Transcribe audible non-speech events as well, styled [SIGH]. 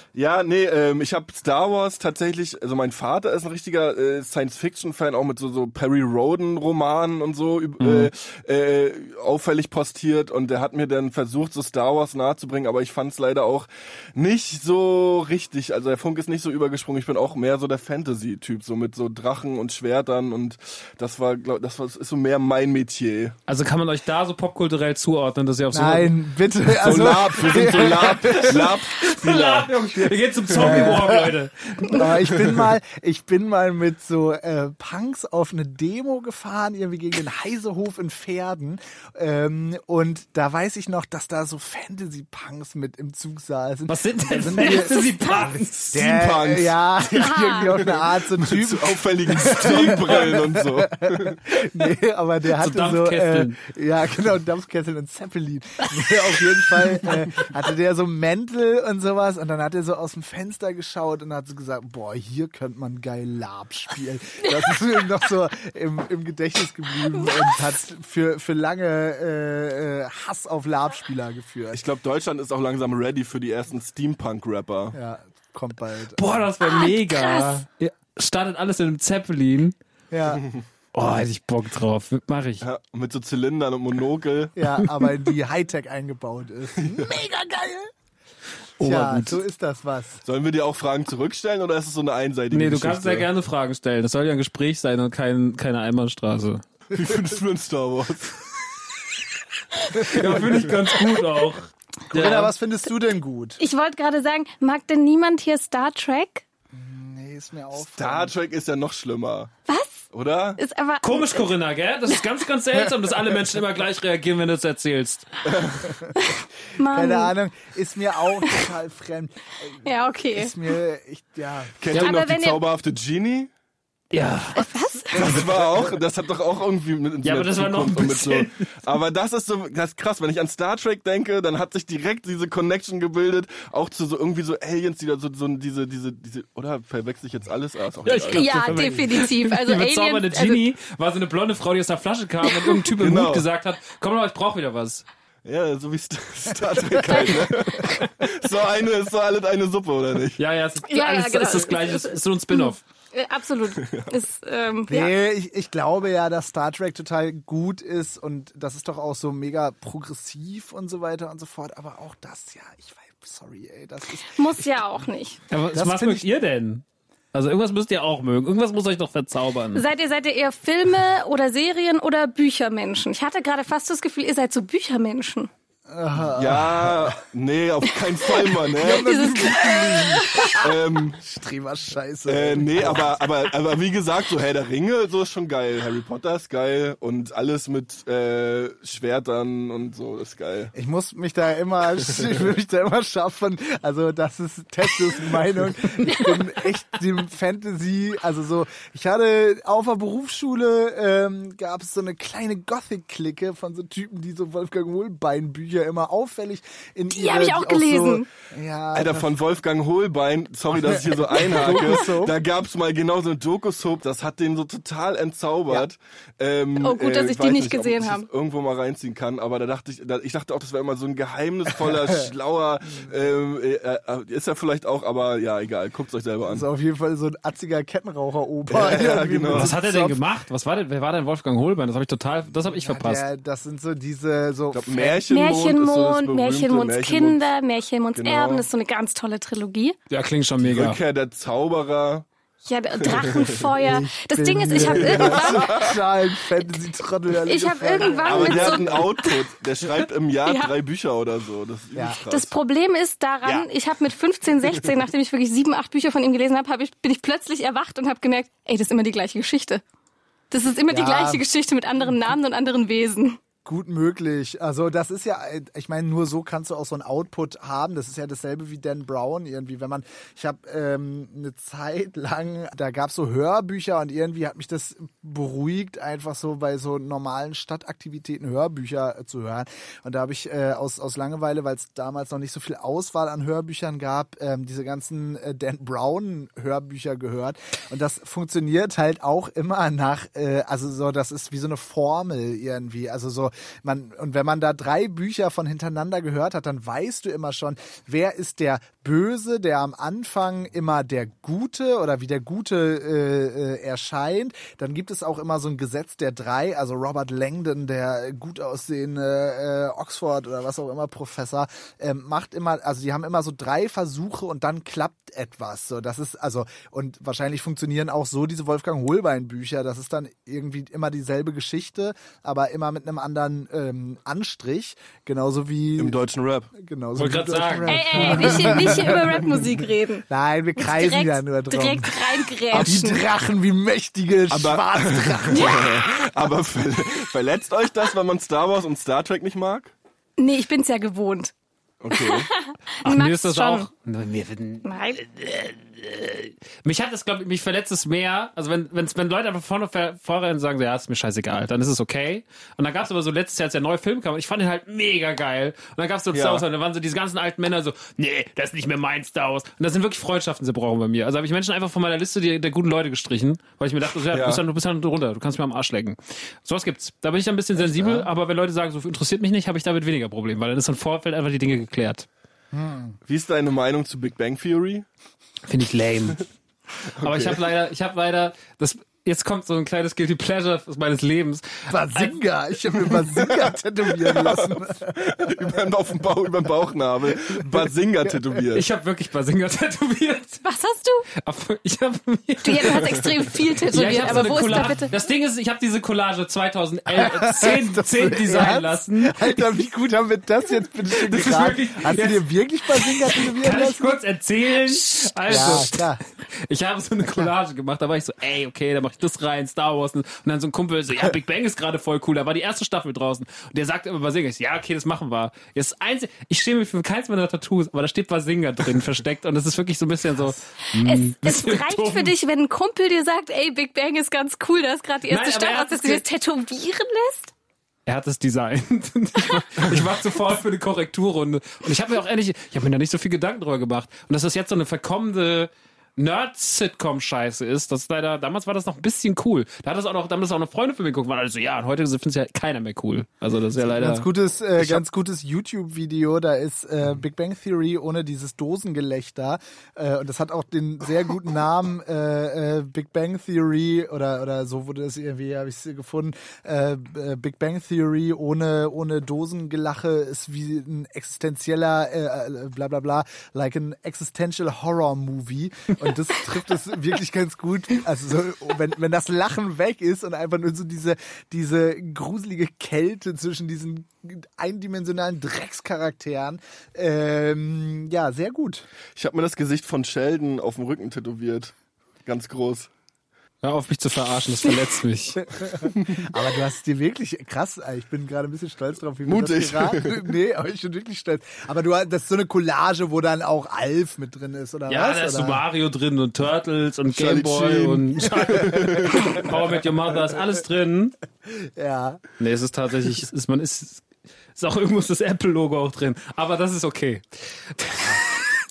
Ja, nee, ähm, ich habe Star Wars tatsächlich, also mein Vater ist ein richtiger äh, Science-Fiction-Fan, auch mit so, so Perry Roden-Romanen und so üb- äh, äh, auffällig postiert und der hat mir dann versucht, so Star Wars nahezubringen, aber ich fand's leider auch nicht so richtig, also der Funk ist nicht so übergesprungen, ich bin auch mehr so der Fantasy-Typ, so mit so Drachen und Schwertern und das war, glaub, das war, das ist so mehr mein Metier. Also kann man euch da so popkulturell zuordnen, dass ihr auf so Nein, bitte. So Also, Lab, wir sind so Lab, [LAUGHS] Lab-Spieler. Wir gehen zum Zombie Walk, Leute. Aber Oh, ich bin mal, ich bin mal mit so äh, Punks auf eine Demo gefahren, irgendwie gegen den Heisehof in Pferden. Ähm, und da weiß ich noch, dass da so Fantasy-Punks mit im Zug saßen. Was sind denn Sind wir- Fantasy-Punks? Äh, Steampunks. ja, [LAUGHS] irgendwie auf eine Art so ein Typ, Zu auffälligen Steambrillen und so. [LAUGHS] nee, aber der hatte so, äh, Dampfkesseln. ja genau, Dampfkesseln und Zeppelin. Nee, auf jeden Fall äh, hatte der so Mäntel und sowas und dann hat er so aus dem Fenster geschaut und hat so gesagt, boah, hier könnte man geil Lab spielen. Das ist mir noch so im, im Gedächtnis geblieben und hat für, für lange äh, äh, Hass auf Lab-Spieler geführt. Ich glaube, Deutschland ist auch langsam ready für die ersten Steampunk-Rapper. ja, kommt bald. Boah, das Ah, wäre mega. Ihr Startet alles in einem Zeppelin. Ja, Oh, hätte ich Bock drauf. Mach ich. Ja, mit so Zylindern und Monokel. ja, aber die Hightech eingebaut ist. [LAUGHS] Mega geil! Oh, Tja, gut. so ist das was. Sollen wir dir auch Fragen zurückstellen oder ist es so eine einseitige Nee, du Geschichte? kannst ja gerne Fragen stellen. Das soll ja ein Gespräch sein und kein, keine Einbahnstraße. Wie findest du denn Star Wars? Ja, finde ich ganz gut auch. Corinna, was findest du denn gut? Ich wollte gerade sagen, mag denn niemand hier Star Trek? Nee, ist mir auf. Star Trek ist ja noch schlimmer. Was? Oder? Ist aber Komisch, Corinna, gell? Das ist ganz, ganz seltsam, dass alle Menschen immer gleich reagieren, wenn du es erzählst. Mann. Keine Ahnung, ist mir auch total fremd. Ja, okay. Ist mir, ich, ja. Kennt ihr aber noch die wenn ihr- zauberhafte Genie? Ja. Das war auch, das hat doch auch irgendwie mit mit Ja, aber der das war noch ein Zukunft und mit so. Aber das ist so, das ist krass, wenn ich an Star Trek denke, dann hat sich direkt diese Connection gebildet, auch zu so irgendwie so Aliens, die da so, so diese, diese, diese, oder verwechsel ich jetzt alles? Ah, ist auch Ja, egal. ich glaub, Ja, definitiv. Also [LAUGHS] Die bezaubernde Aliens, also, Genie war so eine blonde Frau, die aus der Flasche kam und irgendein Typ im Genau. Mut gesagt hat, komm mal, ich brauch wieder was. Ja, so wie St- Star Trek halt, ne? So eine, ist so alles eine Suppe, oder nicht? Ja, ja, es ist, Ja, ja, alles, genau. ist das gleiche, es ist so ein Spin-off. äh, [LAUGHS] absolut. Ist, ähm, ja. Nee, ich, ich glaube ja, dass Star Trek total gut ist und das ist doch auch so mega progressiv und so weiter und so fort. Aber auch das, ja, ich weiß, sorry, ey, das ist. Muss ja auch nicht. Aber Das was find mögt ihr denn? Also irgendwas müsst ihr auch mögen. Irgendwas muss euch doch verzaubern. Seid ihr, seid ihr eher Filme oder Serien oder Büchermenschen? Ich hatte gerade fast das Gefühl, ihr seid so Büchermenschen. Ja, nee, auf keinen Fall, Mann, ne? Dieses, ähm, Streber Scheiße. äh, nee, aber, aber, aber wie gesagt, so Herr der Ringe, so ist schon geil. Harry Potter ist geil und alles mit äh, Schwertern und so ist geil. Ich muss mich da immer, [LAUGHS] ich will mich da immer schaffen. Also das ist [LAUGHS] Testes Meinung. Ich bin echt dem Fantasy, also so. Ich hatte auf der Berufsschule ähm, gab es so eine kleine Gothic-Clique von so Typen, die so Wolfgang Hohlbein-Bücher Wikipedia immer auffällig in Die hab ich auch gelesen. So, ja, Alter, von Wolfgang Holbein, sorry, dass ich hier [LAUGHS] so einhake, Doku-Soap. da gab's mal genau so ein Dokusoap, das hat den so total entzaubert. Ähm, Oh, gut, dass ich die weiß nicht gesehen ob habe. Ich das irgendwo mal reinziehen kann, aber da dachte ich, da, ich dachte auch, das wäre immer so [LAUGHS] ein geheimnisvoller, schlauer, ähm, äh, äh, ist ja vielleicht auch, aber ja, egal, guckt's euch selber an. das ist auf jeden Fall so ein atziger Kettenraucher-Opa. Ja, irgendwie genau. mit so Was hat er denn Zopf. gemacht? Was war denn, wer war denn Wolfgang Holbein? Das habe ich total, das habe ich verpasst. Ja, das sind so diese so Ich glaub, Fan- Märchenmond, ist so das Märchenmond, berühmte Märchenmonds Märchenmond. Kinder, Märchenmonds Genau. Erben, das ist so eine ganz tolle Trilogie. Ja, klingt schon mega. Rückkehr der Zauberer. Ja, [LAUGHS] Drachenfeuer. das bin Ding ist, ich habe der irgendwann, [LAUGHS] totalen Fantasy-Trottel. ich habe irgendwann Aber Ah, mit der so [LAUGHS] hat einen Output. Der schreibt im Jahr Ja. drei Bücher oder so. Das ist übelst Ja. krass. Das Problem ist daran, Ja. ich habe mit 15, 16, nachdem ich wirklich sieben, acht Bücher von ihm gelesen habe, hab ich, bin ich plötzlich erwacht und habe gemerkt, ey, das ist immer die gleiche Geschichte. Das ist immer die Ja. gleiche Geschichte mit anderen Namen und anderen Wesen. Gut möglich. Also das ist ja, ich meine, nur so kannst du auch so einen Output haben. Das ist ja dasselbe wie Dan Brown irgendwie. Wenn man, ich habe ähm, eine Zeit lang, da gab's so Hörbücher und irgendwie hat mich das beruhigt, einfach so bei so normalen Stadtaktivitäten Hörbücher äh, zu hören. Und da habe ich äh, aus, aus Langeweile, weil es damals noch nicht so viel Auswahl an Hörbüchern gab, ähm, diese ganzen äh, Dan Brown Hörbücher gehört. Und das funktioniert halt auch immer nach, äh, also so, das ist wie so eine Formel irgendwie. Also so, man, und wenn man da drei Bücher von hintereinander gehört hat, dann weißt du immer schon, wer ist der Böse, der am Anfang immer der Gute oder wie der Gute äh, äh, erscheint. Dann gibt es auch immer so ein Gesetz der drei, also Robert Langdon, der gut aussehende äh, Oxford oder was auch immer Professor, ähm, macht immer, also die haben immer so drei Versuche und dann klappt etwas. So, das ist also und wahrscheinlich funktionieren auch so diese Wolfgang Holbein Bücher. Das ist dann irgendwie immer dieselbe Geschichte, aber immer mit einem anderen ähm, Anstrich, genauso wie Im deutschen Rap. genauso. Wollte wie grad im deutschen sagen. Rap. Ey, ey, nicht hier, nicht hier über Rapmusik reden. Nein, wir kreisen Direkt, ja nur drum. direkt Die reingrätschen. Drachen, wie mächtige Schwarzdrachen. [LAUGHS] Aber ver verletzt euch das, wenn man Star Wars und Star Trek nicht mag? Nee, ich bin's ja gewohnt. Okay. Ach, mir Max ist das schon. auch. Mir, Nein. mich hat das, glaube ich, mich verletzt es mehr. Also wenn, wenn's, wenn Leute einfach vorne ver- vorrennen und sagen, so, ja, ist mir scheißegal, dann ist es okay. Und dann gab es aber so letztes Jahr, als der neue Film kam, und ich fand ihn halt mega geil. Und dann gab es so Star Wars, und dann waren so diese ganzen alten Männer so, nee, das ist nicht mehr mein Star Wars. Und das sind wirklich Freundschaften zerbrochen bei mir. Also habe ich Menschen einfach von meiner Liste die, der guten Leute gestrichen, weil ich mir dachte, so, ja, Ja. Du, bist dann, du bist dann runter, du kannst mir am Arsch lecken. Sowas gibt's. Da bin ich dann ein bisschen sensibel, aber wenn Leute sagen, so interessiert mich nicht, habe ich damit weniger Probleme, weil dann ist im Vorfeld einfach die Dinge geklärt. Wie ist deine Meinung zu Big Bang Theory? [LAUGHS] Finde ich [LAUGHS] lame. Aber ich habe leider, ich habe leider, das, jetzt kommt so ein kleines Guilty Pleasure meines Lebens. Basinga. Ich habe mir Basinga tätowieren lassen. Über, auf dem Bauch, über den Bauchnabel. Basinga tätowiert. Ich habe wirklich Basinger [LAUGHS] tätowiert. Was hast du? Aber Ich habe mir. Du, ja, du hast extrem viel Ja, tätowiert, ich hab so aber eine wo ist da Collage. bitte? Das Ding ist, ich habe diese Collage 2011 [LAUGHS] äh, 10, 10 Ernst? design lassen. Alter, wie gut haben wir das jetzt bitte schön Das ist geraten? wirklich- Hast du jetzt- dir wirklich Basinga tätowieren Kann ich lassen? kurz erzählen? Ja, Also, klar. ich habe so eine Collage gemacht, da war ich so, ey, okay, da mache ich das rein, Star Wars. Und dann so ein Kumpel so, ja, Big Bang ist gerade voll cool, da war die erste Staffel draußen. Und der sagt immer Basinga. Ich so, ja, okay, das machen wir. Jetzt einzig, ich schäme mich für keins meiner Tattoos, aber da steht Basinga drin [LAUGHS] versteckt und das ist wirklich so ein bisschen so. Es, es reicht dumm. für dich, wenn ein Kumpel dir sagt, ey, Big Bang ist ganz cool, da ist gerade die erste Nein, aber er Stadt hat dass du es dir das tätowieren lässt? Er hat es designt. [LAUGHS] ich war sofort für eine Korrekturrunde. Und ich habe mir auch ehrlich, ich habe mir da nicht so viel Gedanken drüber gemacht. Und dass das jetzt so eine verkommende Nerd-Sitcom-Scheiße ist, das ist leider, damals war das noch ein bisschen cool. Da hat das auch noch, damals auch noch Freunde von mir geguckt, waren alle so, ja, und heute findet ja keiner mehr cool. Also das ist ja leider. Ganz gutes, äh, ganz gutes YouTube-Video, da ist äh, Big Bang Theory ohne dieses Dosengelächter äh, und das hat auch den sehr guten Namen äh, äh, Big Bang Theory oder oder so wurde es irgendwie, habe ich es gefunden. Äh, äh, Big Bang Theory ohne ohne Dosengelache ist wie ein existenzieller, äh, äh, bla bla bla, like an existential Horror Movie und das trifft es wirklich ganz gut. Also so, wenn wenn das Lachen weg ist und einfach nur so diese diese gruselige Kälte zwischen diesen eindimensionalen Dreckscharakteren. Ähm, ja, sehr gut. Ich habe mir das Gesicht von Sheldon auf dem Rücken tätowiert. Ganz groß. Hör auf mich zu verarschen, das verletzt [LAUGHS] mich. Aber du hast dir wirklich krass, ey, ich bin gerade ein bisschen stolz drauf, wie Mutig. Wir das geraten- nee, aber ich bin wirklich stolz. Aber du hast- das ist so eine Collage, wo dann auch Alf mit drin ist oder Ja, was? da ist so oder? Mario drin und Turtles und Charlie Gameboy Sheen. [LAUGHS] und Power Met Your Mother ist alles drin. ja. Nee, es ist tatsächlich, es ist, man ist, Ist auch irgendwo ist das Apple-Logo auch drin. Aber das ist okay.